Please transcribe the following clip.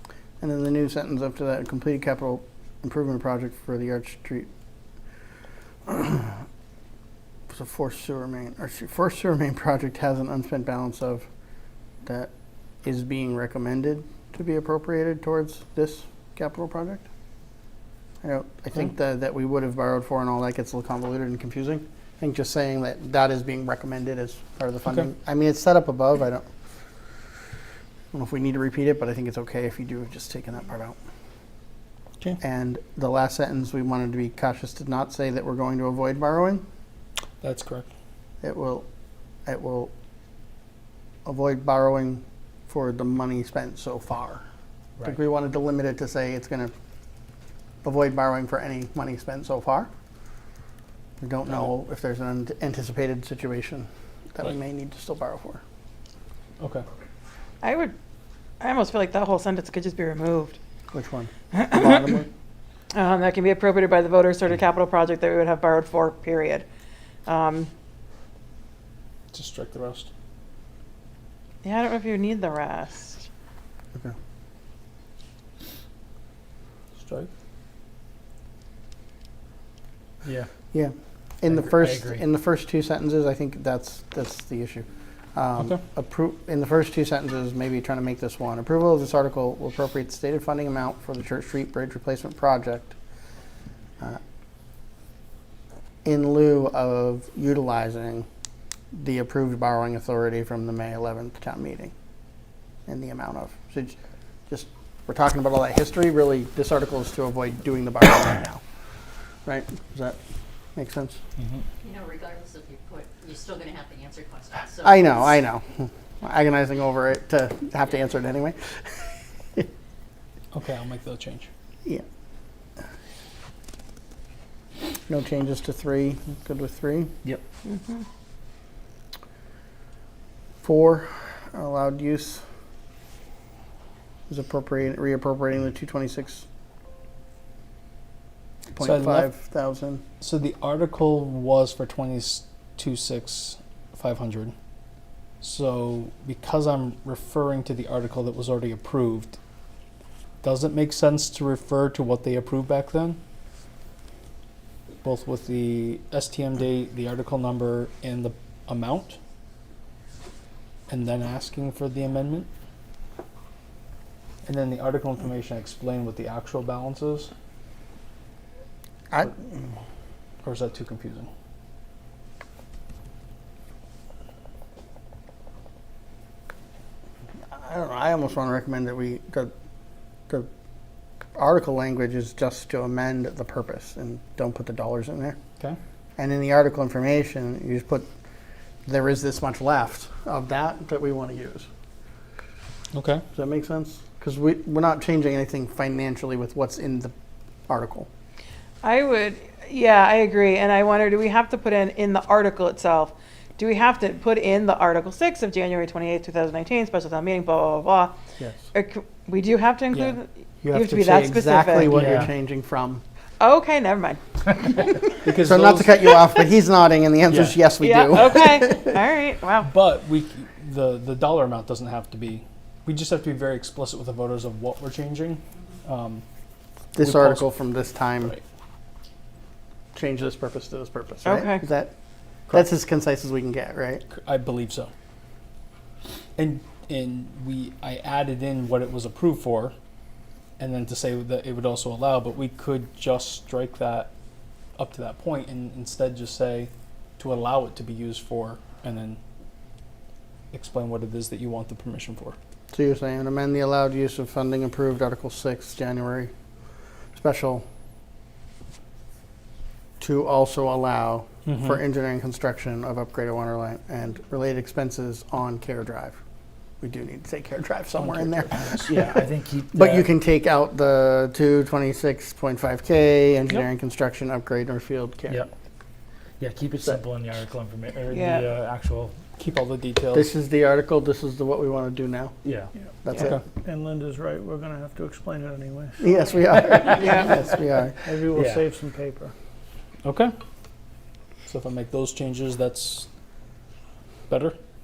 And then the new sentence after that, complete capital improvement project for the Arch Street. So forced sewer main, or se- forced sewer main project has an unspent balance of that is being recommended to be appropriated towards this capital project? I don't, I think that, that we would have borrowed for and all that gets a little convoluted and confusing. I think just saying that that is being recommended as part of the funding. I mean, it's set up above, I don't, I don't know if we need to repeat it, but I think it's okay if you do, just taking that part out. Okay. And the last sentence, we wanted to be cautious to not say that we're going to avoid borrowing. That's correct. It will, it will avoid borrowing for the money spent so far. I think Right. we wanted to limit it to say it's gonna avoid borrowing for any money spent so far. We don't know if there's an anticipated situation that we Right. may need to still borrow for. Okay. I would, I almost feel like that whole sentence could just be removed. Which one? The bottom one? Um, that can be appropriated by the voters Mm. toward a capital project that we would have borrowed for, period. Um, Just strike the rest. yeah, I don't know if you need the rest. Okay. Strike. Yeah. Yeah, in the I agree- I first, agree. in the first two sentences, I think that's, that's the issue. Um, Okay. appro, in the first two sentences, maybe trying to make this one, approval of this article will appropriate the stated funding amount for the Church Street Bridge Replacement Project uh, in lieu of utilizing the approved borrowing authority from the May eleventh town meeting in the amount of, so j- just, we're talking about all that history, really, this article is to avoid doing the borrowing right now. Right, does that make sense? Mm-hmm. You know, regardless of your put, you're still gonna have to answer questions, so. I know, I it's- know. Agonizing over it to have to answer it anyway. Okay, I'll make that change. Yeah. No changes to three. Good with three. Yep. Four, allowed use is appropriate, reappropriating the two twenty-six So I point five left- thousand. So the article was for twenty-two six five hundred. So because I'm referring to the article that was already approved, does it make sense to refer to what they approved back then? Both with the STM date, the article number, and the amount? And then asking for the amendment? And then the article information, explain what the actual balance is? I, Or is that too confusing? I don't know. I almost want to recommend that we the the article language is just to amend the purpose and don't put the dollars in there. Okay. And in the article information, you just put there is this much left of that that we want to use. Okay. Does that make sense? Because we we're not changing anything financially with what's in the article. I would, yeah, I agree. And I wonder, do we have to put in, in the article itself? Do we have to put in the Article six of January twenty-eighth, two thousand nineteen, special town meeting, blah, blah, blah, Yes. blah? Uh, c- We do have to include, you have to be say that exactly specific. what you're Yeah. changing from. Okay, never mind. Because So not to those- cut you off, but he's nodding, and the answer is Yeah. yes, we Yeah, do. okay, all right, wow. But we, c- the the dollar amount doesn't have to be. We just have to be very explicit with the voters of what we're changing. Um, This We post- article from this time. right. change this purpose to this purpose, right? Okay. Is that, that's as concise as we can get, right? C- I believe so. And and we I added in what it was approved for, and then to say that it would also allow. But we could just strike that up to that point, and instead just say to allow it to be used for, and then explain what it is that you want the permission for. So you're saying amend the allowed use of funding approved Article six, January special to also allow Mm-hmm. for engineering construction of upgraded water line and related expenses on Care Drive. We do need to say Care Drive somewhere in there. Yeah, I think he. But you that- can take out the two twenty-six point five K, engineering construction upgrade Northfield Care. Yep. Yeah, keep it simple in the article information, or Yeah. the uh, actual, Keep all the details. This is the article, this is the, what we want to do now. yeah. That's Okay. it. And Linda's right, we're gonna have to explain it anyway. Yes, we are. Yeah. Yes, we are. Maybe we'll Yeah. save some paper. Okay. So if I make those changes, that's better?